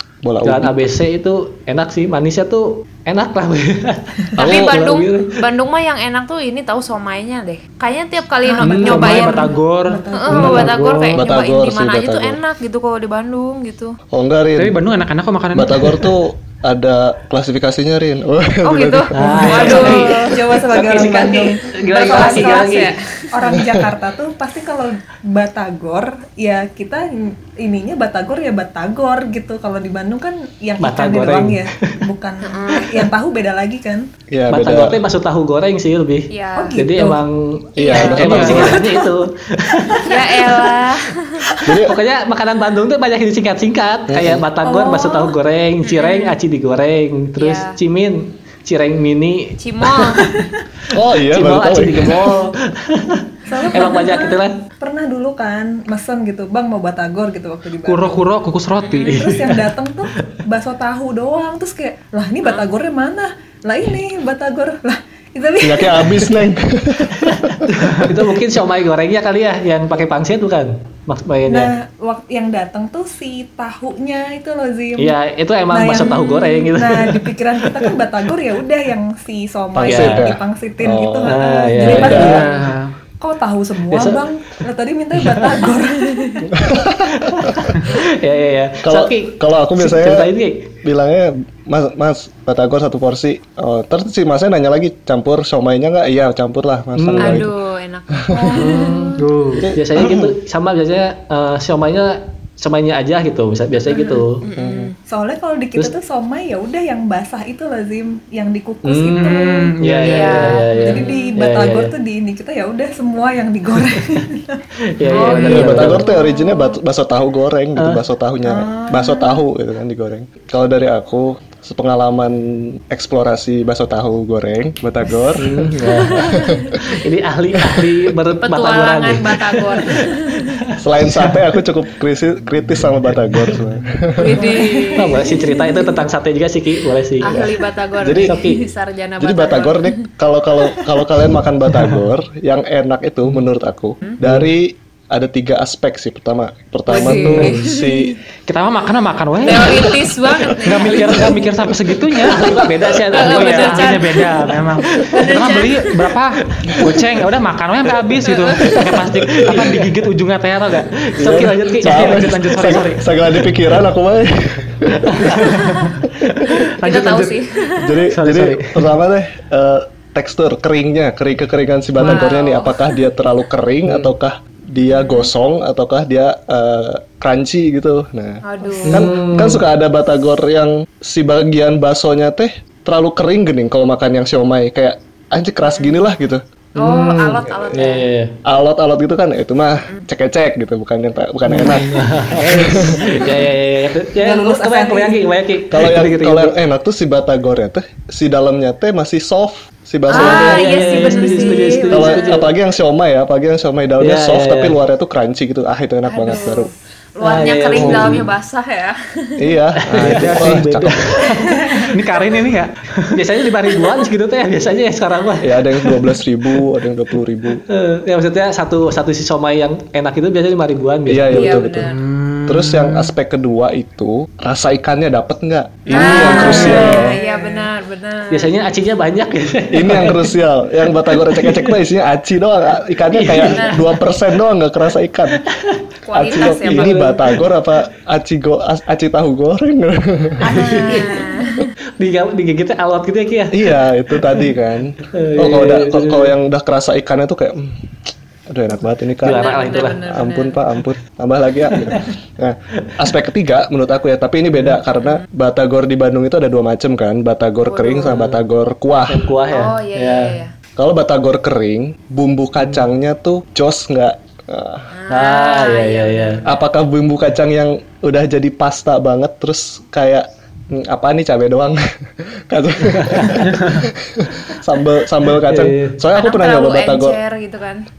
Bola Jalan ubi. ABC itu enak sih, manisnya tuh enak lah. Tapi Aku- Bandung Aku- Bandung mah yang enak tuh ini tahu somainya deh. Kayaknya tiap kali no- Hmm, Nah, nyobain batagor. Hmm, Heeh, Batagor, kayak Batagor nyobain di sih, mana aja tuh Batagor. enak gitu kalau di Bandung gitu. Oh enggak, Rin. Tapi Bandung anak-anak kok makanan. Batagor tuh ada klasifikasinya, Rin. Oh gitu. iya, Waduh. Waduh, coba sebagai Kaki, orang kaki. Bandung. Gila, gila, gila, Berkelas-kelas gila. ya. Orang Jakarta tuh pasti kalau Batagor ya kita ininya Batagor ya Batagor gitu. Kalau di Bandung kan yang ikan Batagoreng. doang ya, bukan yang tahu beda lagi kan. Ya, Batagor tuh beda. masuk tahu goreng sih lebih. Ya. Oh, gitu. Jadi emang Iya, emang batagor. sih kayaknya itu. Ya elah. Jadi Hmm. Pokoknya makanan Bandung tuh banyak yang disingkat-singkat kayak batagor, bakso tahu goreng, cireng, aci digoreng, terus Oh. Hmm. Iya. cimin, cireng mini, Cimol. oh iya baru cimol, tahu. aci ya. digemol. Soalnya Emang banyak gitu lah. Pernah dulu kan mesen gitu, Bang mau batagor gitu waktu di Bandung. Kuro-kuro kukus roti. Terus yang datang tuh bakso tahu doang. Terus kayak, "Lah, ini batagornya mana?" "Lah, ini batagor." Lah, itu tapi Minyaknya habis neng. Itu mungkin siomay gorengnya kali ya yang pakai pangsit bukan? Mas mainnya. Nah, waktu yang datang tuh si tahunya itu loh Zim. Nah, Iya, itu emang bakso yang- tahu goreng gitu. Nah, di pikiran kita kan batagor ya udah yang si somai Pangsit ya? dipangsitin Oh. gitu. Ah, heeh. iya, Jadi pas iya. bilang, Nah, kok tahu semua, Biasa- Bang? Lah tadi minta batagor. Nah. ya ya ya. Kalau Soki, kalau aku cerita biasanya ini Ki. bilangnya mas mas batagor satu porsi. Oh, terus si masnya nanya lagi campur somainya nggak? Iya campur lah mas. Sama gitu. Hmm. Aduh, enak. tuh. biasanya gitu sama biasanya eh, siomaynya siomaynya aja gitu bisa biasanya gitu Soalnya kalau di kita tuh somai ya udah yang basah itu loh Zim, yang dikukus itu. Hmm, ya ya ya ya Jadi di batagor iya. tuh di ini kita ya udah semua yang digoreng. ya ya Oh, benar, Iya, benar, batagor benar. tuh originnya bat- bakso tahu goreng gitu, bakso tahunya, Ah. bakso tahu gitu kan digoreng. Kalau dari aku, sepengalaman eksplorasi bakso tahu goreng, batagor. Hmm. Iya. ini ahli ahli ber- batagoran Petualangan nih Batagor. Selain sate, aku cukup krisis, kritis sama batagor. sebenarnya. Widih. Oh, boleh sih cerita itu tentang sate juga sih Ki boleh sih Iya. Ahli Batagor. Jadi- Nah, sarjana Jadi batagor nih, kalau kalau kalau kalian makan batagor, yang enak itu menurut aku Hmm? dari ada tiga aspek sih. Pertama, pertama Wih. tuh si Kita mah makan mah makan weh. Teoritis banget nih. Nggak mikir nggak mikir sampai segitunya. Iya, beda sih Iya, ada Bener, ahlinya. Chan. Harganya beda memang. Kita beli berapa? Goceng, ya udah makan weh sampai habis gitu. Pakai plastik, apa digigit ujungnya teh atau enggak? Soki Iya, lanjut Ki iya, Soalnya- lanjut lanjut sorry sag- sorry segala di pikiran aku mah. Kita tahu sih. jadi Sorry, jadi sorry. pertama deh eh, tekstur keringnya kering kekeringan si batagornya Wow. nih apakah dia terlalu kering Hmm. ataukah dia gosong ataukah dia eh, crunchy gitu Ah, nah Aduh. kan Hmm. kan suka ada batagor yang si bagian baksonya teh terlalu kering gening kalau makan yang siomay kayak anjir keras gini lah gitu Oh, alot-alot. ya ya ya. alot-alot gitu kan itu mah cek-cek gitu bukan yang bukan yang enak Hmm. Ah, eh. ya ya Iya, ya ya ya Nggak lulus kebayang SNI. kebayang Ki kebayang Ki kalau yang Gitu, gitu, kalau yang gitu. enak tuh si batagornya teh si dalamnya teh masih soft si baksonya teh Ah, iya Iya, sih iya, bener setuju, setuju, sih. setuju. Kalau Bener. apalagi yang siomay ya, apalagi yang siomay daunnya Iya, soft iya, tapi iya. luarnya tuh crunchy gitu. Ah, itu enak banget baru. Ah, Luarnya iya, kering, iya. dalamnya basah ya. iya, ah, itu Beda wah, sih, beda. cakep. Ini Karin ini enggak? biasanya lima ribuan segitu tuh ya biasanya ya sekarang mah Ya ada yang 12.000 ada yang 20.000 Eh, ya maksudnya satu satu si somai yang enak itu biasanya lima ribuan Iya, biasanya. iya Iya, betul betul. benar. Terus yang aspek kedua itu rasa ikannya dapat nggak? Ini yang Ah, krusial. Iya, benar, benar. Biasanya acinya banyak ya. Ini yang krusial. Yang batagor ecek-ecek tuh isinya aci doang. Iya. Ikannya kayak 2% doang nggak kerasa ikan. Aci Kualitas doang. ya, ini batagor apa aci go aci tahu goreng? Diga- Digigitnya alot gitu ya Ki ya. Iya itu tadi kan. Eh, Oh kalau iya, udah iya, kalau iya. kalau yang udah kerasa ikannya tuh kayak, "Hmm, aduh enak banget ini kan. Dilarang lah itulah. Ampun pak, ampun. Tambah lagi ya. gitu. Nah, aspek ketiga menurut aku ya, tapi ini Hmm. beda karena batagor di Bandung itu ada dua macam kan, batagor kering sama batagor kuah. Yang kuah ya. Oh, iya, iya, iya. Kalau batagor kering, bumbu kacangnya tuh jos nggak? Eh, Ah, iya iya iya. Apakah bumbu kacang yang udah jadi pasta banget terus kayak "Hmm, apa nih cabai doang Kacang. sambal Iya, sambal kacang soalnya aku Kadang pernah nyoba terlalu batagor encer gitu kan.